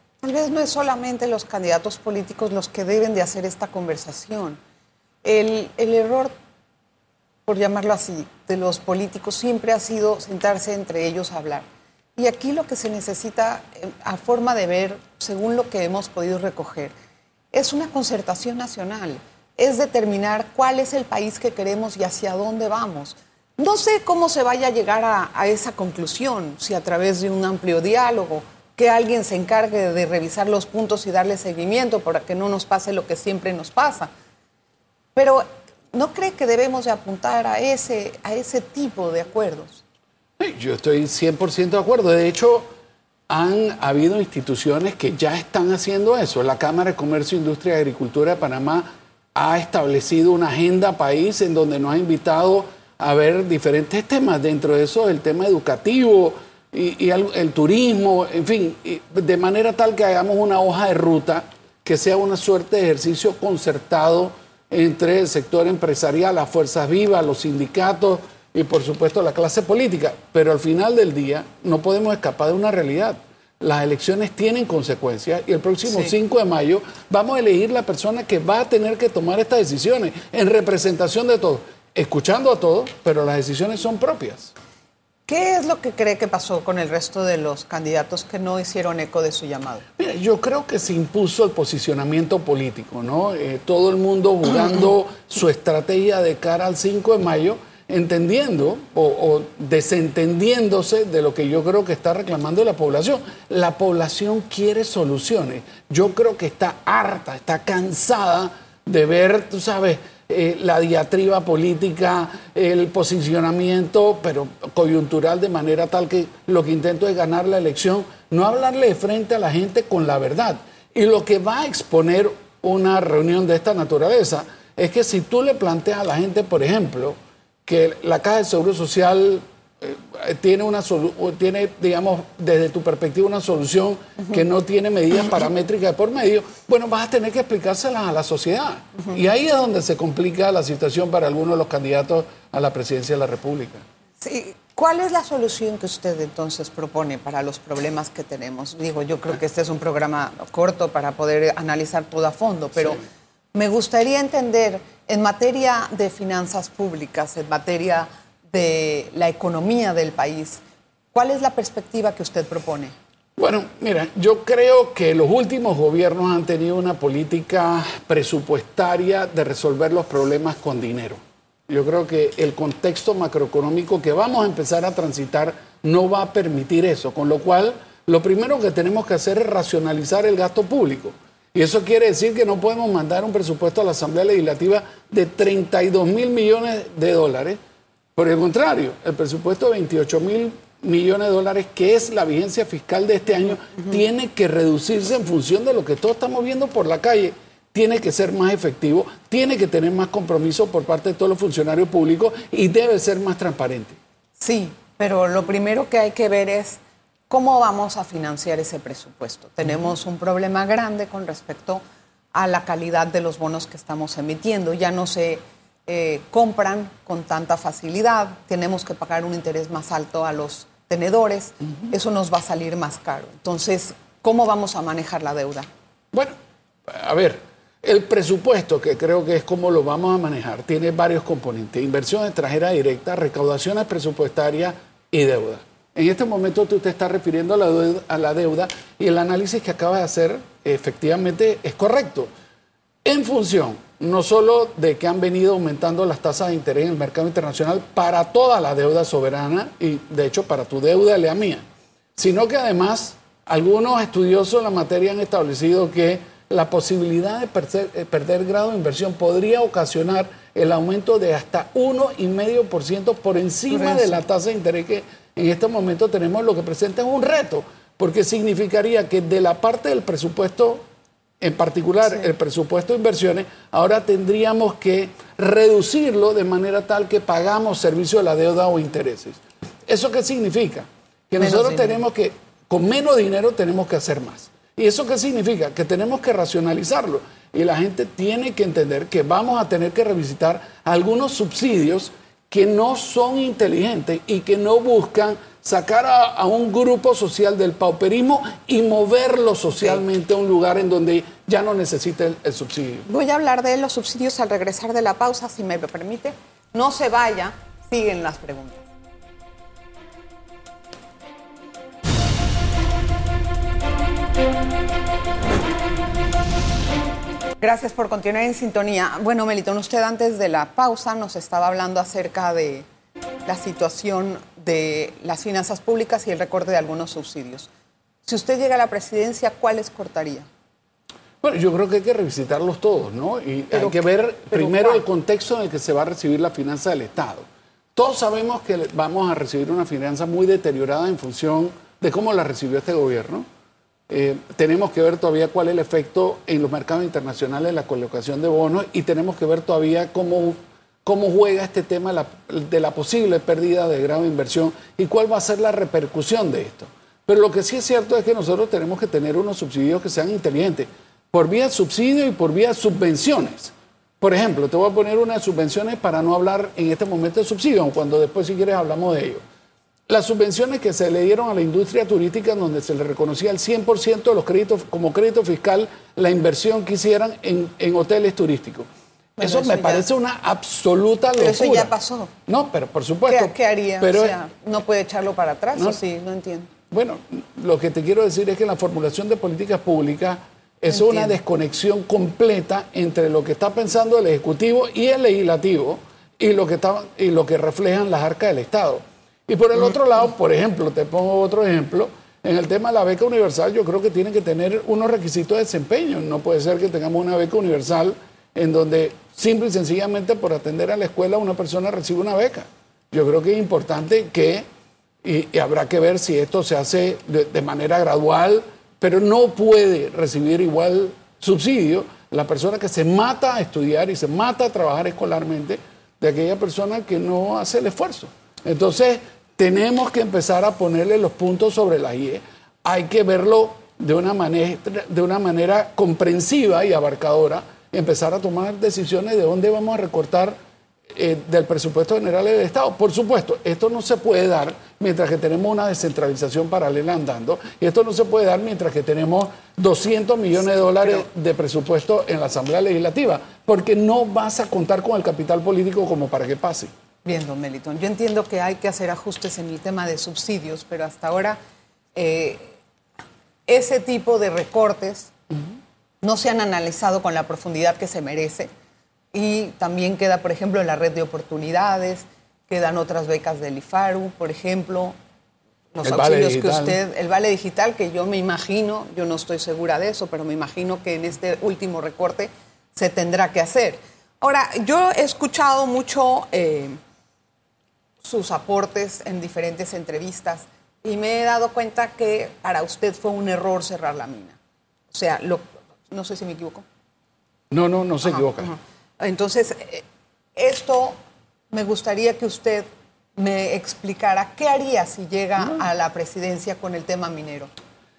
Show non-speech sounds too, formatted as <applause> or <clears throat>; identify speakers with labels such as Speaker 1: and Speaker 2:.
Speaker 1: Tal vez no es solamente los candidatos políticos los que deben de hacer esta conversación. El, error, por llamarlo así, de los políticos siempre ha sido sentarse entre ellos a hablar. Y aquí lo que se necesita, eh, a forma de ver, según lo que hemos podido recoger, es una concertación nacional, es determinar cuál es el país que queremos y hacia dónde vamos. No sé cómo se vaya a llegar a esa conclusión, si a través de un amplio diálogo, que alguien se encargue de revisar los puntos y darle seguimiento para que no nos pase lo que siempre nos pasa. Pero ¿no cree que debemos de apuntar a ese, a ese tipo de acuerdos?
Speaker 2: Yo estoy 100% de acuerdo. De hecho, han habido instituciones que ya están haciendo eso. La Cámara de Comercio, Industria y Agricultura de Panamá ha establecido una agenda país en donde nos ha invitado a ver diferentes temas. Dentro de eso, el tema educativo, y, el, turismo, en fin, de manera tal que hagamos una hoja de ruta que sea una suerte de ejercicio concertado entre el sector empresarial, las fuerzas vivas, los sindicatos y por supuesto la clase política. Pero al final del día no podemos escapar de una realidad. Las elecciones tienen consecuencias y el próximo 5 de mayo vamos a elegir la persona que va a tener que tomar estas decisiones en representación de todos, escuchando a todos, pero las decisiones son propias.
Speaker 1: ¿Qué es lo que cree que pasó con el resto de los candidatos que no hicieron eco de su llamado?
Speaker 2: yo creo que se impuso el posicionamiento político, ¿no? Eh, todo el mundo jugando <clears throat> su estrategia de cara al 5 de mayo, entendiendo o, o, desentendiéndose de lo que yo creo que está reclamando la población. La población quiere soluciones. Yo creo que está harta, está cansada de ver, tú sabes, eh, la diatriba política, el posicionamiento, pero coyuntural de manera tal que lo que intento es ganar la elección, no hablarle de frente a la gente con la verdad. Y lo que va a exponer una reunión de esta naturaleza es que si tú le planteas a la gente, por ejemplo, que la Caja de Seguro Social tiene una tiene, digamos, desde tu perspectiva una solución que no tiene medidas paramétricas por medio, bueno, vas a tener que explicárselas a la sociedad. Y ahí es donde se complica la situación para algunos de los candidatos a la presidencia de la República.
Speaker 1: Sí. ¿Cuál es la solución que usted entonces propone para los problemas que tenemos? Digo, yo creo que este es un programa corto para poder analizar todo a fondo, pero me gustaría entender en materia de finanzas públicas, en materia de la economía del país. ¿Cuál es la perspectiva que usted propone?
Speaker 2: Bueno, mira, yo creo que los últimos gobiernos han tenido una política presupuestaria de resolver los problemas con dinero. Yo creo que el contexto macroeconómico que vamos a empezar a transitar no va a permitir eso, con lo cual lo primero que tenemos que hacer es racionalizar el gasto público. Y eso quiere decir que no podemos mandar un presupuesto a la Asamblea Legislativa de 32 mil millones de dólares por el contrario, el presupuesto de 28 mil millones de dólares, que es la vigencia fiscal de este año, tiene que reducirse en función de lo que todos estamos viendo por la calle. Tiene que ser más efectivo, tiene que tener más compromiso por parte de todos los funcionarios públicos y debe ser más transparente.
Speaker 1: Sí, pero lo primero que hay que ver es cómo vamos a financiar ese presupuesto. Tenemos un problema grande con respecto a la calidad de los bonos que estamos emitiendo. Ya no se eh, compran con tanta facilidad, tenemos que pagar un interés más alto a los tenedores, eso nos va a salir más caro. Entonces, ¿cómo vamos a manejar la deuda?
Speaker 2: Bueno, a ver, el presupuesto, que creo que es como lo vamos a manejar, tiene varios componentes. Inversión extranjera directa, recaudaciones presupuestarias y deuda. En este momento tú te estás refiriendo a la, deuda, a la deuda y el análisis que acabas de hacer efectivamente es correcto. En función no solo de que han venido aumentando las tasas de interés en el mercado internacional para toda la deuda soberana y de hecho para tu deuda y la mía, sino que además algunos estudiosos en la materia han establecido que la posibilidad de perder, perder grado de inversión podría ocasionar el aumento de hasta 1,5% por encima de la tasa de interés que en este momento tenemos, lo que presenta es un reto, porque significaría que de la parte del presupuesto en particular el presupuesto de inversiones, ahora tendríamos que reducirlo de manera tal que pagamos servicio de la deuda o intereses. ¿Eso qué significa? Que nosotros tenemos que, con menos dinero tenemos que hacer más. ¿Y eso qué significa? Que tenemos que racionalizarlo. Y la gente tiene que entender que vamos a tener que revisitar algunos subsidios que no son inteligentes y que no buscan sacar a, un grupo social del pauperismo y moverlo socialmente a un lugar en donde ya no necesite el, subsidio.
Speaker 1: Voy a hablar de los subsidios al regresar de la pausa, si me permite. No se vaya, siguen las preguntas. Gracias por continuar en sintonía. Bueno, Melitón, usted antes de la pausa nos estaba hablando acerca de la situación de las finanzas públicas y el recorte de algunos subsidios. Si usted llega a la presidencia, ¿cuáles cortaría?
Speaker 2: Bueno, yo creo que hay que revisitarlos todos, ¿no? Y hay que ver primero el contexto en el que se va a recibir la finanza del Estado. Todos sabemos que vamos a recibir una finanza muy deteriorada en función de cómo la recibió este gobierno. Eh, tenemos que ver todavía cuál es el efecto en los mercados internacionales de la colocación de bonos y tenemos que ver todavía cómo cómo juega este tema de la posible pérdida de grado de inversión y cuál va a ser la repercusión de esto. Pero lo que sí es cierto es que nosotros tenemos que tener unos subsidios que sean inteligentes, por vía subsidio y por vía subvenciones. Por ejemplo, te voy a poner unas subvenciones para no hablar en este momento de subsidio, cuando después si quieres hablamos de ello. Las subvenciones que se le dieron a la industria turística, donde se le reconocía el 100% de los créditos como crédito fiscal, la inversión que hicieran en hoteles turísticos eso, me parece una absoluta locura.
Speaker 1: Pero eso ya pasó.
Speaker 2: No, pero por supuesto.
Speaker 1: ¿Qué, haría? o sea, ¿no puede echarlo para atrás no, sí? No entiendo.
Speaker 2: Bueno, lo que te quiero decir es que la formulación de políticas públicas es una desconexión completa entre lo que está pensando el Ejecutivo y el Legislativo y lo que, está, y lo que reflejan las arcas del Estado. Y por el otro lado, por ejemplo, te pongo otro ejemplo, en el tema de la beca universal yo creo que tiene que tener unos requisitos de desempeño. No puede ser que tengamos una beca universal en donde simple y sencillamente por atender a la escuela una persona recibe una beca. Yo creo que es importante que, y, habrá que ver si esto se hace de, manera gradual, pero no puede recibir igual subsidio la persona que se mata a estudiar y se mata a trabajar escolarmente de aquella persona que no hace el esfuerzo. Entonces, tenemos que empezar a ponerle los puntos sobre la IE. Hay que verlo de una de una manera comprensiva y abarcadora, empezar a tomar decisiones de dónde vamos a recortar eh, del presupuesto general del Estado. Por supuesto, esto no se puede dar mientras que tenemos una descentralización paralela andando, y esto no se puede dar mientras que tenemos 200 millones de dólares de presupuesto en la Asamblea Legislativa, porque no vas a contar con el capital político como para que pase.
Speaker 1: Bien, don Meliton, yo entiendo que hay que hacer ajustes en el tema de subsidios, pero hasta ahora eh, ese tipo de recortes no se han analizado con la profundidad que se merece. Y también queda, por ejemplo, la red de oportunidades, quedan otras becas del IFARU, por ejemplo, los
Speaker 2: El vale
Speaker 1: auxilios que usted, el vale digital, que yo me imagino, yo no estoy segura de eso, pero me imagino que en este último recorte se tendrá que hacer. Ahora, yo he escuchado mucho eh, sus aportes en diferentes entrevistas y me he dado cuenta que para usted fue un error cerrar la mina. O sea, lo, no sé si me equivoco.
Speaker 2: No, no, no se
Speaker 1: Ajá,
Speaker 2: equivoca.
Speaker 1: ajá. Entonces, eh, esto me gustaría que usted me explicara qué haría si llega a la presidencia con el tema minero.